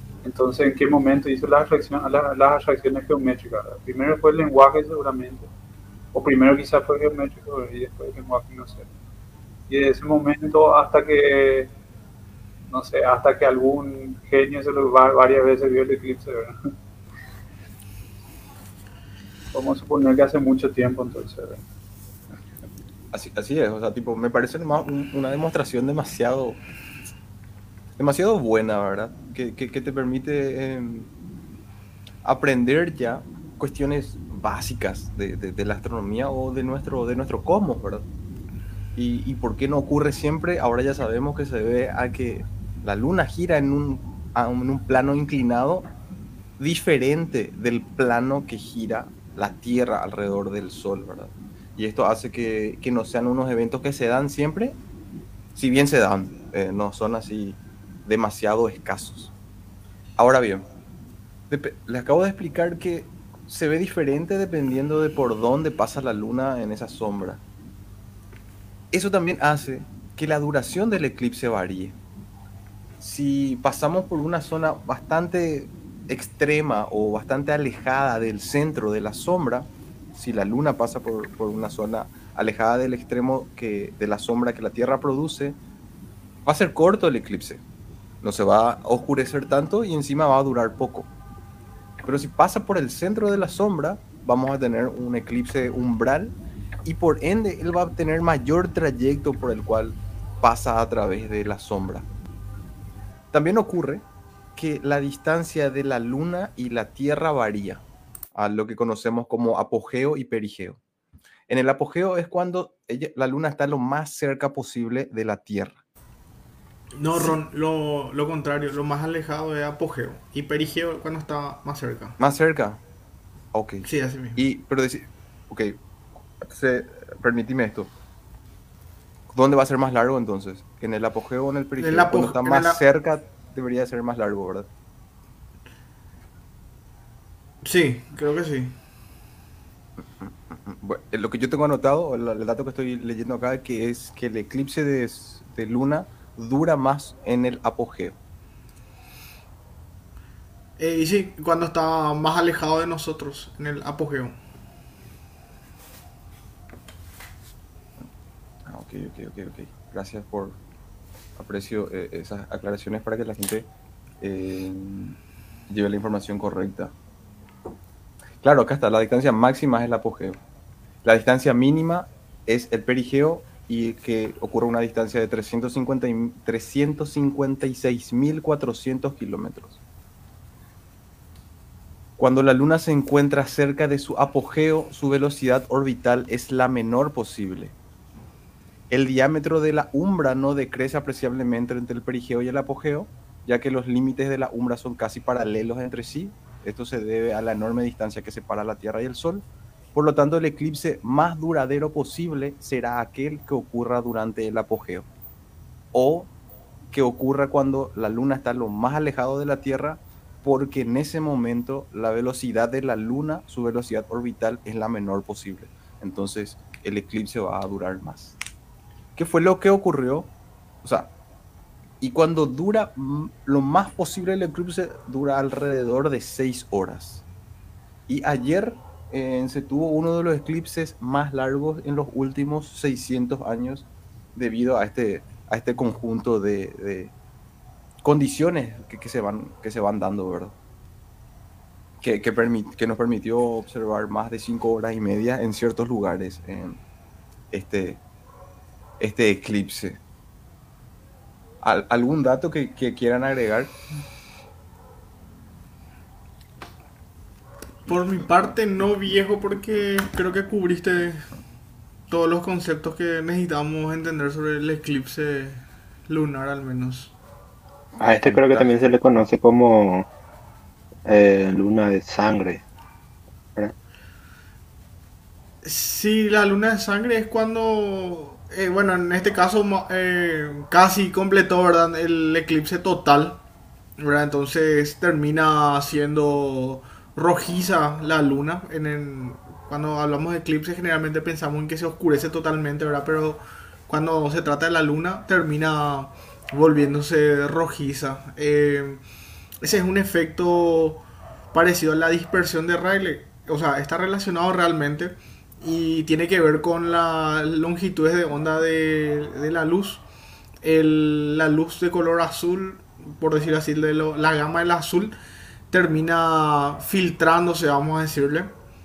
Entonces, ¿en qué momento hizo las abstracciones, las, las abstracciones geométricas? Primero fue el lenguaje seguramente, o primero quizás fue geométrico y después el lenguaje, no sé y de ese momento hasta que, no sé, hasta que algún genio se lo va varias veces vio el eclipse, ¿verdad? Vamos a suponer que hace mucho tiempo entonces. Así, así es, o sea, tipo, me parece una demostración demasiado demasiado buena, ¿verdad? Que, te permite em, aprender ya cuestiones básicas de, la astronomía o de nuestro, de nuestro cosmos, ¿verdad? Y, por qué no ocurre siempre, ahora ya sabemos que se debe a que la luna gira en un, en un plano inclinado diferente del plano que gira la Tierra alrededor del Sol, ¿verdad? Y esto hace que, no sean unos eventos que se dan siempre, si bien se dan, eh, no son así demasiado escasos. Ahora bien, les acabo de explicar que se ve diferente dependiendo de por dónde pasa la luna en esa sombra. Eso también hace que la duración del eclipse varíe. Si pasamos por una zona bastante extrema o bastante alejada del centro de la sombra, si la luna pasa por, una zona alejada del extremo que, de la sombra que la Tierra produce, va a ser corto el eclipse. No se va a oscurecer tanto y encima va a durar poco. Pero si pasa por el centro de la sombra, vamos a tener un eclipse umbral y por ende él va a tener mayor trayecto por el cual pasa a través de la sombra. También ocurre que la distancia de la luna y la tierra varía a lo que conocemos como apogeo y perigeo. En el apogeo es cuando la luna está lo más cerca posible de la tierra. No, Ron, lo, lo, contrario, lo más alejado es apogeo. Y perigeo cuando está más cerca. ¿Más cerca? Ok. Sí, así mismo. Y, pero decir, ok, se, permíteme esto. ¿Dónde va a ser más largo entonces? ¿En el apogeo o en el perigeo? cuando está más cerca debería ser más largo, ¿verdad? Sí, creo que sí. Bueno, lo que yo tengo anotado, el, dato que estoy leyendo acá, que es que el eclipse de, de luna dura más en el apogeo. Eh, y sí, cuando está más alejado de nosotros, en el apogeo. Ok, ok, ok, ok. Gracias por aprecio eh, esas aclaraciones para que la gente eh, lleve la información correcta. Claro, acá está, la distancia máxima es el apogeo. La distancia mínima es el perigeo y que ocurre una distancia de 356.400 kilómetros. Cuando la Luna se encuentra cerca de su apogeo, su velocidad orbital es la menor posible. El diámetro de la umbra no decrece apreciablemente entre el perigeo y el apogeo, ya que los límites de la umbra son casi paralelos entre sí. Esto se debe a la enorme distancia que separa la Tierra y el Sol, por lo tanto, el eclipse más duradero posible será aquel que ocurra durante el apogeo o que ocurra cuando la luna está lo más alejado de la Tierra, porque en ese momento la velocidad de la luna, su velocidad orbital es la menor posible. Entonces, el eclipse va a durar más. ¿Qué fue lo que ocurrió? O sea, y cuando dura lo más posible el eclipse, dura alrededor de 6 horas. Y ayer se tuvo uno de los eclipses más largos en los últimos 600 años debido a este, a este conjunto de, condiciones que, se van, que se van dando, ¿verdad? Que, que, nos permitió observar más de 5 horas y media en ciertos lugares este, este eclipse. ¿Algún dato que, que quieran agregar? Por mi parte, no viejo, porque creo que cubriste todos los conceptos que necesitamos entender sobre el eclipse lunar, al menos. A este creo que también se le conoce como eh, luna de sangre. Sí, la luna de sangre es cuando, eh, bueno, en este caso eh, casi completó, ¿verdad? El eclipse total, ¿verdad? Entonces termina siendo rojiza la luna. Cuando hablamos de eclipse generalmente pensamos en que se oscurece totalmente, ¿verdad? Pero cuando se trata de la luna termina volviéndose rojiza. Eh, ese es un efecto parecido a la dispersión de Rayleigh. O sea, está relacionado realmente y tiene que ver con las longitudes de onda de, de la luz. la luz de color azul, por decirlo así, de la gama del azul, termina filtrándose, vamos a decirle.